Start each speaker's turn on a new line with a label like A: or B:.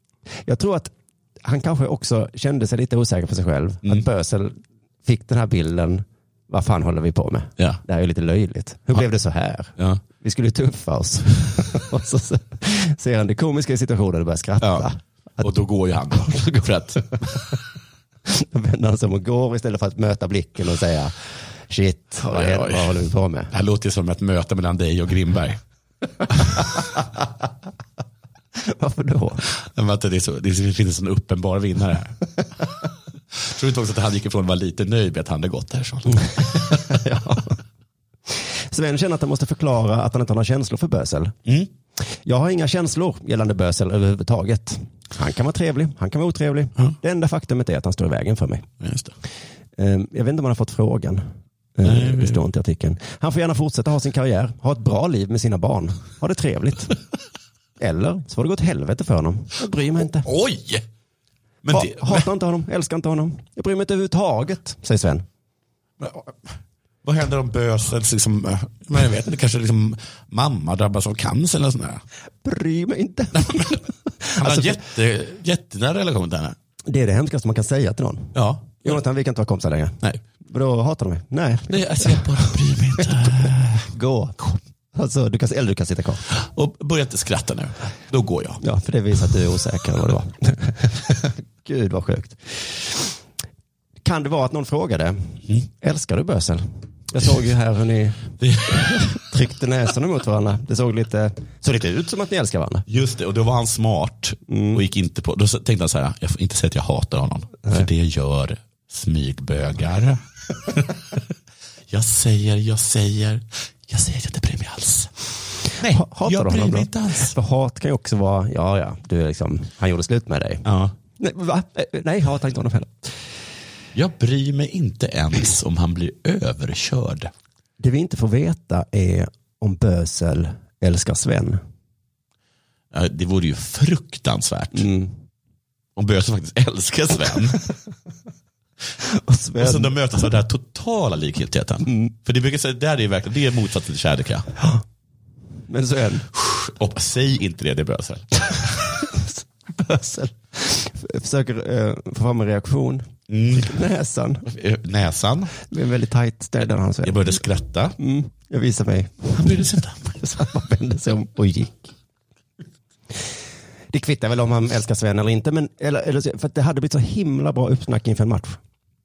A: Jag tror att han kanske också kände sig lite osäker på sig själv.
B: Mm.
A: Att Bösel fick den här bilden, vad fan håller vi på med?
B: Ja.
A: Det här är ju lite löjligt. Hur
B: Ja.
A: blev det så här?
B: Ja.
A: Vi skulle ju tuffa oss. och så ser han det komiska i situationen och börjar skratta.
B: Ja. Och då går ju han. För att,
A: Då vänder han sig om och går istället för att möta blicken och säga shit, vad,
B: Oj, oj,
A: händer,
B: oj.
A: vad håller vi på med?
B: det här låter ju som ett möte mellan dig och Grimberg.
A: Varför då?
B: Men vänta, det, är så, det finns en uppenbar vinnare här. Tror du inte också att han gick ifrån och var lite nöjd med att han hade gått härifrån?
A: Mm. Sven känner att han måste förklara att han inte har några känslor för bösel.
B: Mm.
A: Jag har inga känslor gällande bösel överhuvudtaget. Han kan vara trevlig, han kan vara otrevlig. Det enda faktumet är att han står i vägen för mig.
B: Ja, Just det.
A: Ehm, Jag vet inte om han har fått frågan. Ehm, Det står inte i artikeln. Han får gärna fortsätta ha sin karriär, ha ett bra liv med sina barn, ha det trevligt. Eller så får det gå åt helvete för honom. Jag bryr mig inte.
B: Oj! Men
A: Ha,
B: det,
A: hatar inte honom, älskar inte honom. Jag bryr mig inte överhuvudtaget, säger Sven.
B: men, vad händer om bösens, liksom, eh, men jag vet inte, kanske liksom, mamma drabbas av cancer eller sånt där?
A: Bryr mig inte.
B: Han
A: Alltså,
B: har en jätte, jättenära relation till henne.
A: Det är det hemskaste man kan säga till någon.
B: Ja.
A: Jonathan, vi kan inte vara kompisar längre.
B: Nej.
A: Vadå, hatar du mig? Nej,
B: Nej, alltså jag bara bryr mig inte.
A: gå. Alltså, du kan, eller du kan sitta kvar.
B: Och börja inte skratta nu. Då går jag.
A: Ja, för det visar att du är osäker eller vad det var. Gud vad sjukt. Kan det vara att någon frågade, älskar du bösel? Jag såg ju här hur ni
B: Det-
A: tryckte näsorna mot varandra. Det såg lite, såg lite ut som att ni älskar varandra.
B: Just det, och då var han smart och gick inte på, då tänkte han så här, jag får inte säga att jag hatar honom, för det gör smygbögar. jag säger, jag säger, jag säger att jag inte bryr mig alls. Nej,
A: Ha- hatar
B: jag
A: du
B: bryr
A: honom då?
B: mig inte alls.
A: För hat kan ju också vara, ja ja, du är liksom, han gjorde slut med dig.
B: Ja.
A: Nej, va? Eh, Nej, jag hatar inte honom heller.
B: Jag bryr mig inte ens om han blir överkörd.
A: Det vi inte får veta är om bösel älskar Sven.
B: Ja, Det vore ju fruktansvärt
A: Mm.
B: om Böse faktiskt älskar Sven.
A: Och Sven
B: Och så de möts av den här totala likgiltigheten. För det brukar säga, där är verkligen, det är motsatsen till kärlek. ja.
A: Men Sven,
B: Och säg inte det, det är bösel.
A: bösel, f- försöker eh, få fram en reaktion.
B: Mm.
A: Näsan,
B: Eh, näsan.
A: det är en väldigt tajt städare han
B: Jag
A: Sven.
B: började skratta.
A: Mm, jag visar mig.
B: Han brydde sig inte.
A: Så han bara vände sig om och gick. Det kvittar väl om han älskar Sven eller inte, men, eller, eller, så- för att det hade blivit så himla bra uppsnack inför en match.